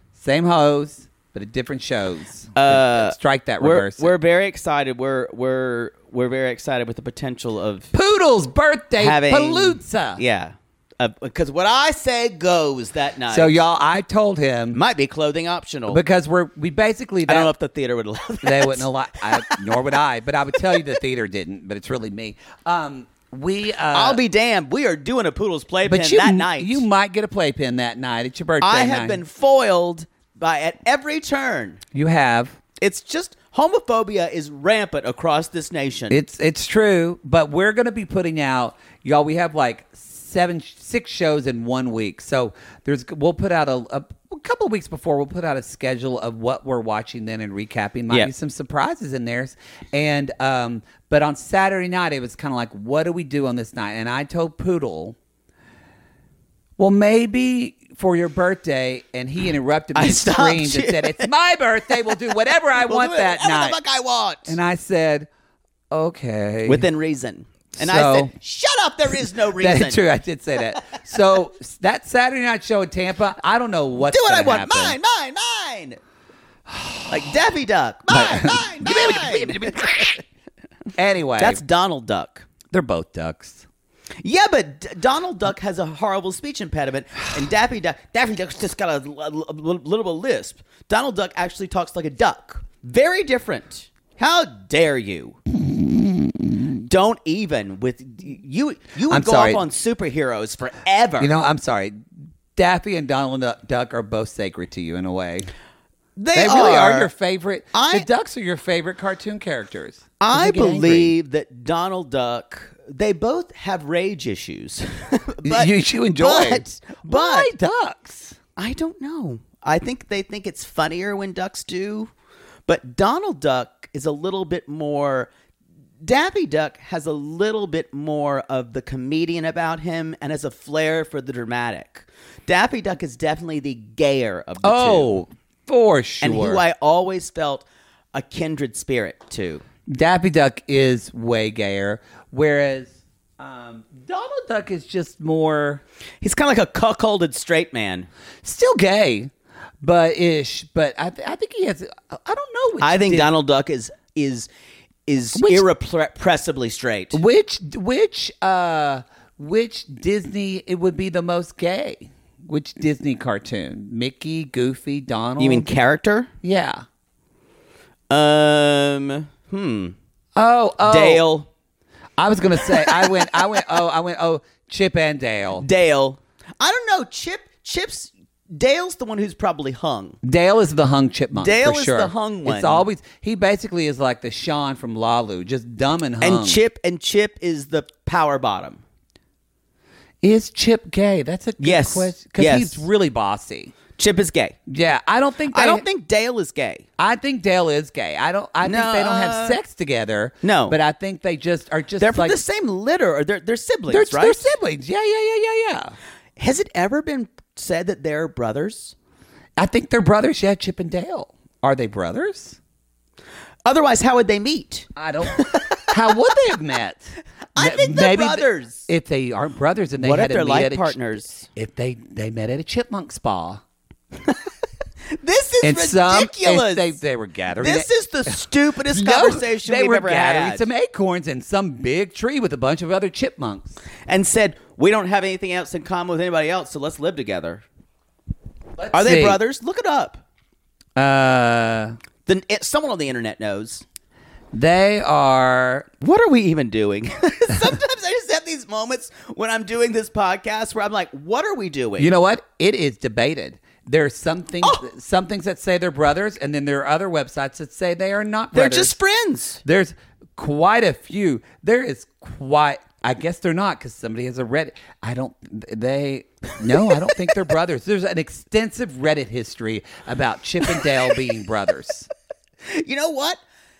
same hoes but at different shows uh, strike that We're, reverse it. we're very excited. We're we're we're very excited with the potential of poodle's birthday having palooza Yeah, because what I say goes that night. so y'all i told him might be clothing optional. because we're we basically I that- don't know if the theater would allow that. they wouldn't allow I, nor would I but I would tell you the theater didn't but it's really me um we uh, I'll be damned. We are doing a poodle's playpen but you, that night. you might get a playpen that night it's your birthday I have night. been foiled by at every turn. you have It's just homophobia is rampant across this nation. it's it's true but we're gonna be putting out y'all we have like seven six shows in one week so there's we'll put out a, a, a couple weeks before we'll put out a schedule of what we're watching then and recapping might Yeah. be some surprises in there and um but on Saturday night it was kind of like what do we do on this night and I told Poodle. Well, maybe for your birthday, and he interrupted I me and stopped screamed and you. said, It's my birthday. We'll do whatever I We'll want do it that whatever night. the fuck I want and I said, Okay. within reason. And I So- said, "Shut up! There is no reason. That's true. I did say that. So that Saturday night show in Tampa, I don't know what's Do what I gonna want. happen. Mine, mine, mine. Like Daffy Duck. Mine, mine, mine. Anyway, That's Donald Duck. they're both ducks. Yeah, but D- Donald Duck has a horrible speech impediment, and Daffy Duck, Daffy Duck's just got a, l- l- little bit of lisp. Donald Duck actually talks like a duck. Very different. How dare you? Don't even with you. You would I'm go sorry. off on superheroes forever. You know, I'm sorry. Daffy and Donald Du- Duck are both sacred to you in a way. they, They really are your favorite. I- the ducks are your favorite cartoon characters. I They get angry. believe that Donald Duck. They both have rage issues. but, you, you enjoy. But, Why but ducks? I don't know. I think they think it's funnier when ducks do, but Donald Duck is a little bit more. Daffy Duck has a little bit more of the comedian about him and has a flair for the dramatic. Daffy Duck is definitely the gayer of the two, Oh, for sure. and who I always felt a kindred spirit to. Daffy Duck is way gayer, whereas um, Donald Duck is just more. He's kind of like a cuckolded straight man. still gay, but ish. But I, th- I think he has. I I don't know. Which I think di- Donald Duck is is is Which- irrepressibly straight. which which uh which Disney it would be the most gay. Which Disney cartoon? Mickey, Goofy, Donald. You mean character? yeah? Um, hmm. Oh, oh. Dale, I was gonna say. I went. I went. Oh, I went. Oh, Chip and Dale. Dale. I don't know. Chip, Chip's Dale's the one who's probably hung. Dale is the hung chipmunk. Dale for is sure. the hung one. It's always he basically is like the Sean from Lalu, just dumb and hung. And Chip and Chip is the power bottom. Is Chip gay? That's a good Yes. question because Yes. he's really bossy. Chip is gay. Yeah, I don't think I they- don't think Dale is gay. I think Dale is gay. I don't. I think they don't have No. sex together. No. but I think they just are just They're from like the same litter, or they're, they're siblings, they're, right? they're siblings. Yeah, yeah, yeah, yeah, yeah. Has it ever been said that they're brothers? I think they're brothers. Yeah, Chip and Dale. Are they brothers? Otherwise, how would they meet? I don't. how would they have met? I Ma- think they're maybe th- brothers. if they aren't brothers, and they What had if to they're meet life at a ch- partners? if they they met at a chipmunk spa, This is and some if ridiculous. they they were gathering. this is the stupidest No, conversation they we've were ever gathering had. some acorns in some big tree with a bunch of other chipmunks. and said, "We don't have anything else in common with anybody else, so let's live together." Let's Are they see. brothers? Look it up. Uh, Then it, someone on the internet knows. they are. What are we even doing? Sometimes I just have these moments when I'm doing this podcast where I'm like, "What are we doing?" You know what? It is debated. There are some things, Oh! some things that say they're brothers, and then there are other websites that say they are not. they're brothers. just friends. There's quite a few. There is quite. I guess they're not because somebody has a Reddit. I don't. They no. I don't think they're brothers. There's an extensive Reddit history about Chip and Dale being brothers. You know what?